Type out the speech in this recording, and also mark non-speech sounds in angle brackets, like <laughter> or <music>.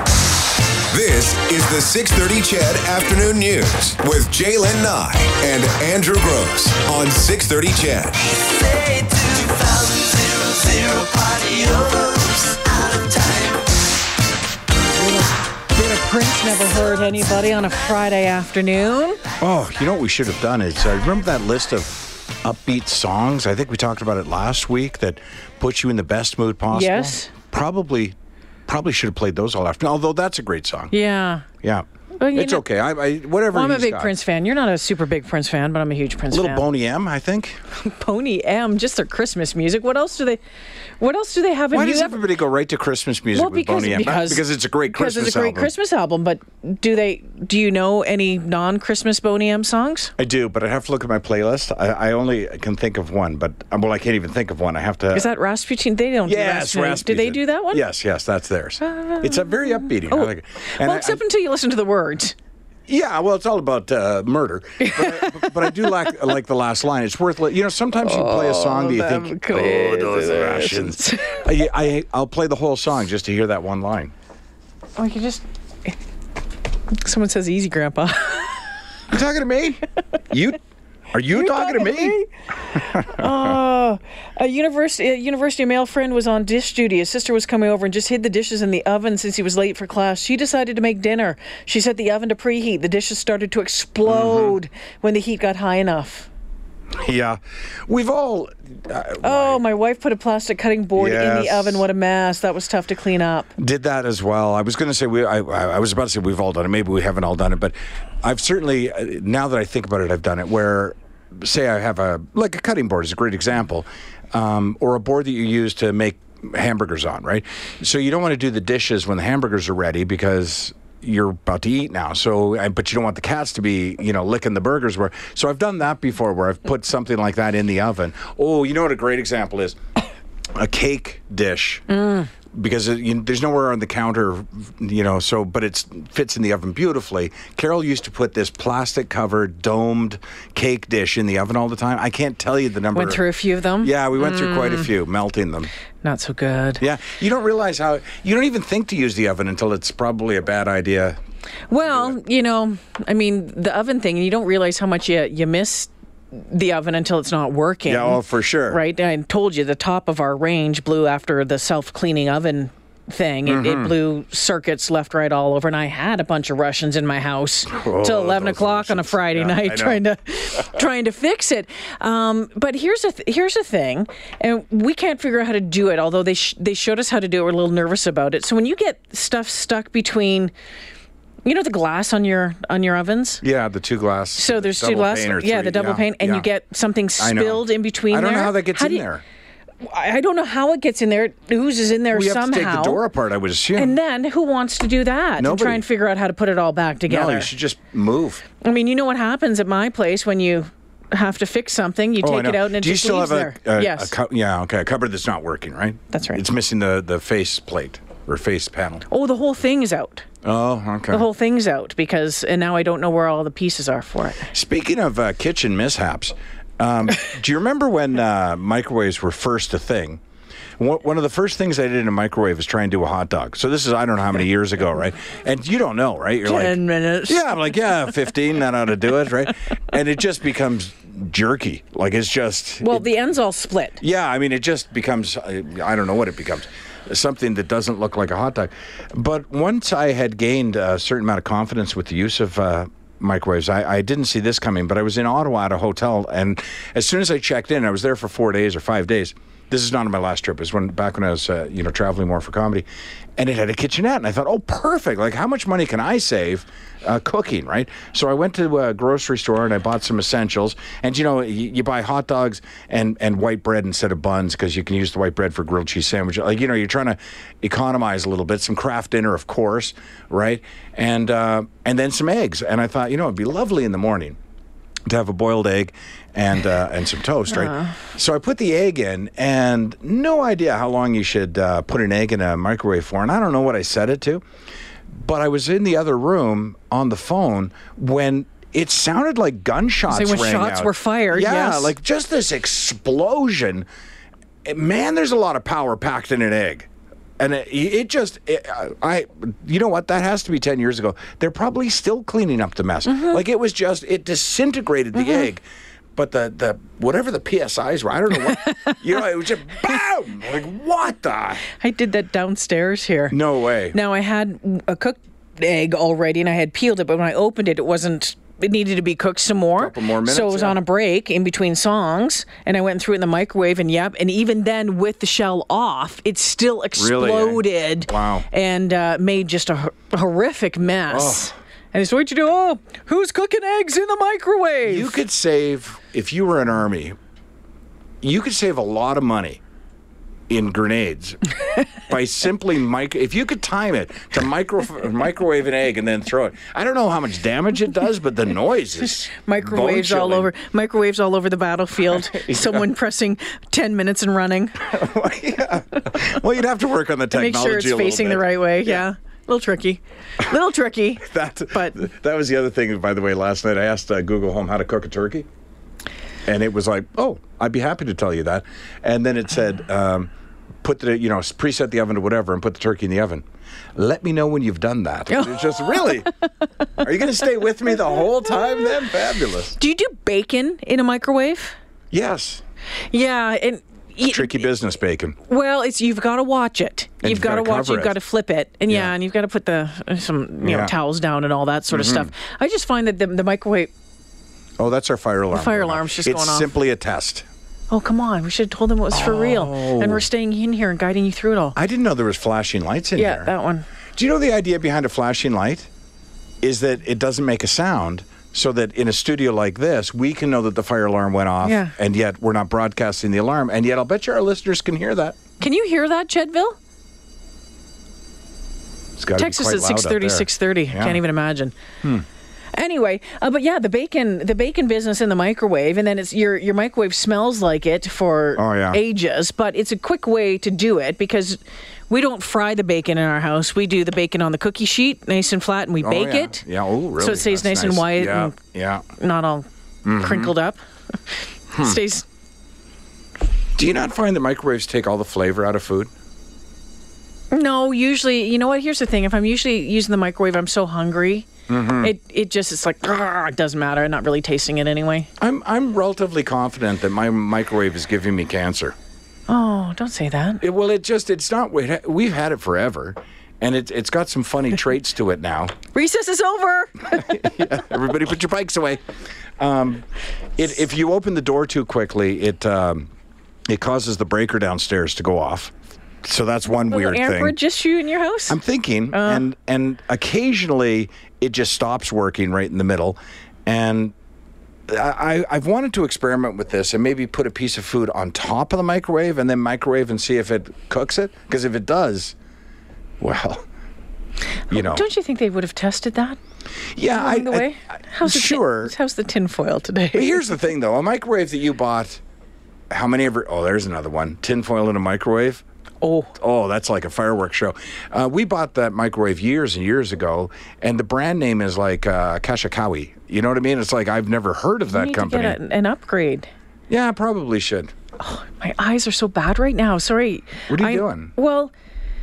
This is the 630 Chad Afternoon News with Jaylen Nye and Andrew Gross on 630 Chad. Did a Prince never hurt anybody on a Friday afternoon? Oh, you know what we should have done is I remember that list of upbeat songs. I think we talked about it last week that put you in the best mood possible. Yes. Probably, probably should have played those all afternoon. Although that's a great song. Yeah. Yeah. Well, you it's know- okay. I, I whatever. Well, I'm a he's big got. Prince fan. You're not a super big Prince fan, but I'm a huge Prince Little fan. Boney M, I think. Pony M, just their Christmas music. What else do they? What else do they have? in Why do does you ever- everybody go right to Christmas music well, because, with Boney M? Not because because it's a great because Christmas it's a great album. Christmas album. But do they? Do you know any non-Christmas Boney M songs? I do, but I have to look at my playlist. I, I only can think of one, but uh, well, I can't even think of one. I have to. Is that Rasputin? They don't. Yes, do Rasputin. Do they Rasputin. do that one? Ah. Yes, yes, that's theirs. It's a very upbeating. I Oh. like it. And well, I- except I- until you listen to the words. Yeah, well, it's all about uh, <laughs> murder, but I, but I do like like the last line. It's worth li- you know. Sometimes you play a song that you think, Oh, them oh, those <laughs> Russians. I, I I'll play the whole song just to hear that one line. Oh, you just. Someone says easy, Grandpa. You talking to me? You are you talking, to me? Oh, a university, a university male friend was on dish duty. His sister was coming over and just hid the dishes in the oven since he was late for class. She decided to make dinner. She set the oven to preheat. The dishes started to explode Mm-hmm. when the heat got high enough. Yeah, we've all. Oh, my wife put a plastic cutting board in the Yes. oven. What a mess. That was tough to clean up. did that as well. I was going to say we. I, I I was about to say we've all done it. Maybe we haven't all done it, but I've certainly. uh, Now that I think about it, I've done it. Where, say, I have a like a cutting board is a great example, um, or a board that you use to make hamburgers on, right? So you don't want to do the dishes when the hamburgers are ready because you're about to eat now. So, and- but you don't want the cats to be, you know, licking the burgers. Where so I've done that before, where I've put something like that in the oven. Oh, you know what a great example is a cake dish because it, you, there's nowhere on the counter, you know. So, but it fits in the oven beautifully. Carol used to put this plastic covered domed cake dish in the oven all the time. I can't tell you the number. Went through Mm. a few of them. Yeah, we went through quite a few, melting them. Not so good. Yeah, you don't realize how you don't even think to use the oven until it's probably a bad idea. Well, you know, I mean, the oven thing, you don't realize how much you, you miss the oven until it's not working. Yeah, oh, for sure. Right? I told you the top of our range blew after the self cleaning oven thing. It, Mm-hmm. it blew circuits left, right, all over. And I had a bunch of Russians in my <laughs> house till 11 Oh, those o'clock on a Russians. Friday Yeah, I know. night trying to trying to <laughs> fix it. Um, but here's a th- here's a thing, and we can't figure out how to do it. Although they sh- they showed us how to do it, we're a little nervous about it. So when you get stuff stuck between, you know, the glass on your on your ovens. Yeah, the two glass. So there's two double glass, pane or yeah, three, the double pane, and yeah. you get something I know. spilled in between. I don't there. know how that gets How in do you- there. I I don't know how it gets in there. It oozes in there We have somehow. to take the door apart. I would assume. And then who wants to do that? And try Nobody. and figure out how to put it all back no, together. you should just move. I mean, you know what happens at my place when you have to fix something? You Oh, I take it know. out and it Do you just still leaves have there. a, a, yes. a cup? Yeah, okay, a cupboard that's not working, right? That's right. It's missing the the face plate or face panel. oh, the whole thing is out. Oh, okay. The whole thing's out because, and now I don't know where all the pieces are for it. Speaking of uh, kitchen mishaps, <laughs> um, do you remember when uh, microwaves were first a thing? One one of the first things I did in a microwave was try and do a hot dog. So this is I don't know how many years ago, right? And you don't know, right? You're like, Ten minutes. Yeah, I'm like, yeah, 15, that ought to do it, right? And it just becomes jerky. Like it's just Well, the end's all split. Yeah, I mean, it just becomes, I I don't know what it becomes, something that doesn't look like a hot dog. But once I had gained a certain amount of confidence with the use of uh, microwaves, I, I didn't see this coming, but I was in Ottawa at a hotel, and as soon as I checked in, I was there for four days or five days. This is not on my last trip. It was when back when I was, uh, you know, traveling more for comedy, and it had a kitchenette, and I thought, oh, perfect! Like, how much money can I save uh, cooking, right? So I went to a grocery store and I bought some essentials. And you know, you, you buy hot dogs and and white bread instead of buns because you can use the white bread for grilled cheese sandwich. Like you know, you're trying to economize a little bit. Some craft dinner, of course, right? And uh, and then some eggs. And I thought, you know, it'd be lovely in the morning to have a boiled egg and uh, and some toast, right? Uh-huh. So I put the egg in, and no idea how long you should uh, put an egg in a microwave for, and I don't know what I set it to, but I was in the other room on the phone when it sounded like gunshots. Say when rang shots out. were fired, Yeah, yes. like just this explosion. Eh, Man, there's a lot of power packed in an egg. And it, it just, it, I, you know what? That has to be 10 years ago. They're probably still cleaning up the mess. Like it was just, it disintegrated the egg. But the, the whatever the PSIs were, I don't know what, you know, it was just boom! Like, what the? I did that downstairs here. No way. Now I had a cooked egg already, and I had peeled it, but when I opened it, it wasn't. It needed to be cooked some more. Couple more minutes, so it was yeah. on a break in between songs, and I went through it in the microwave, and yep, and even then with the shell off, it still Really, eh? exploded. Wow. And uh, made just a hor- horrific mess. And it's what you do. Oh, who's cooking eggs in the microwave? You could save if you were an army. You could save a lot of money <laughs> in grenades by simply micro. If you could time it to micro- microwave an egg and then throw it. I don't know how much damage it does, but the noise is <laughs> microwaves all bone-chilling. over <laughs> microwaves all over the battlefield. Someone pressing ten minutes and running. yeah. Well, you'd have to <laughs> work on the technology. make sure it's a little facing bit. the right way. Yeah. A little tricky. little <laughs> tricky. <laughs> That, But- that was the other thing. By the way, last night I asked uh, Google Home how to cook a turkey, and it was like, "Oh, I'd be happy to tell you that." And then <laughs> it said, um, "Put the you know preset the oven to whatever, and put the turkey in the oven. Let me know when you've <laughs> done that." And it's just really. Are you going to stay with me the whole time? Then fabulous. Do you do bacon in a microwave? Yes, Yeah, and y- tricky business bacon. Well, it's you've got to watch it. And you've you've got to gotta watch. cover You've it. got to flip it, and yeah, Yeah. and you've got to put the uh, some you know Yeah. towels down and all that sort of stuff. I just find that the, the microwave. Oh, that's our fire alarm. fire going off. alarm's just it's going off. simply a test. Oh come on! We should have told them it was for real, and we're staying in here and guiding you through it all. I didn't know there was flashing lights in yeah, here. that one. Do you know the idea behind a flashing light is that it doesn't make a sound? So that in a studio like this, we can know that the fire alarm went off, Yeah. and yet we're not broadcasting the alarm, and yet I'll bet you our listeners can hear that. Can you hear that, Chedville? It's gotta be Texas quite at loud up 6:30, there. 6:30. Yeah. Hmm. Can't even imagine. Anyway, uh, but yeah, the bacon, the bacon business in the microwave, and then it's your your microwave smells like it for Oh, yeah. ages. But it's a quick way to do it because we don't fry the bacon in our house. We do the bacon on the cookie sheet, nice and flat, and we Oh, bake yeah. it. Yeah, oh, really? So it stays That's nice, and white Yeah, yeah. and not all Mm-hmm. crinkled up. Hmm. <laughs> stays. Do you not find that microwaves take all the flavor out of food? No, usually, you know what? Here's the thing: if I'm usually using the microwave, I'm so hungry. Mm-hmm. It it just it's like "Grr," it doesn't matter. I'm not really tasting it anyway. I'm, I'm relatively confident that my microwave is giving me cancer. Oh, don't say that. It- well, it just, it's not, we've had it forever, and it, it's got some funny <laughs> traits to it now. Recess is over. Everybody, put your bikes away. Um, it, if you open the door too quickly, it um, it causes the breaker downstairs to go off. So that's one weird Amber, thing. just you in your house? I'm thinking, Uh. and and occasionally it just stops working right in the middle, and. I, I- I've wanted to experiment with this and maybe put a piece of food on top of the microwave and then microwave and see if it cooks it. Because if it does, well, you know. Oh, Don't you think they would have tested that yeah, I- along the I- way? I- how's the tin- sure. how's the tinfoil today? But here's the thing, though. A microwave that you bought, how many ever? Oh, there's another one. Tinfoil in a microwave. oh, Oh, that's like a fireworks show. Uh, we bought that microwave years and years ago, and the brand name is like uh, Kashikawi. You know what I mean? It's like I've never heard of you that need company. to get a- an upgrade. yeah, I probably should. My eyes are so bad right now. Sorry. What are you I- doing? Well,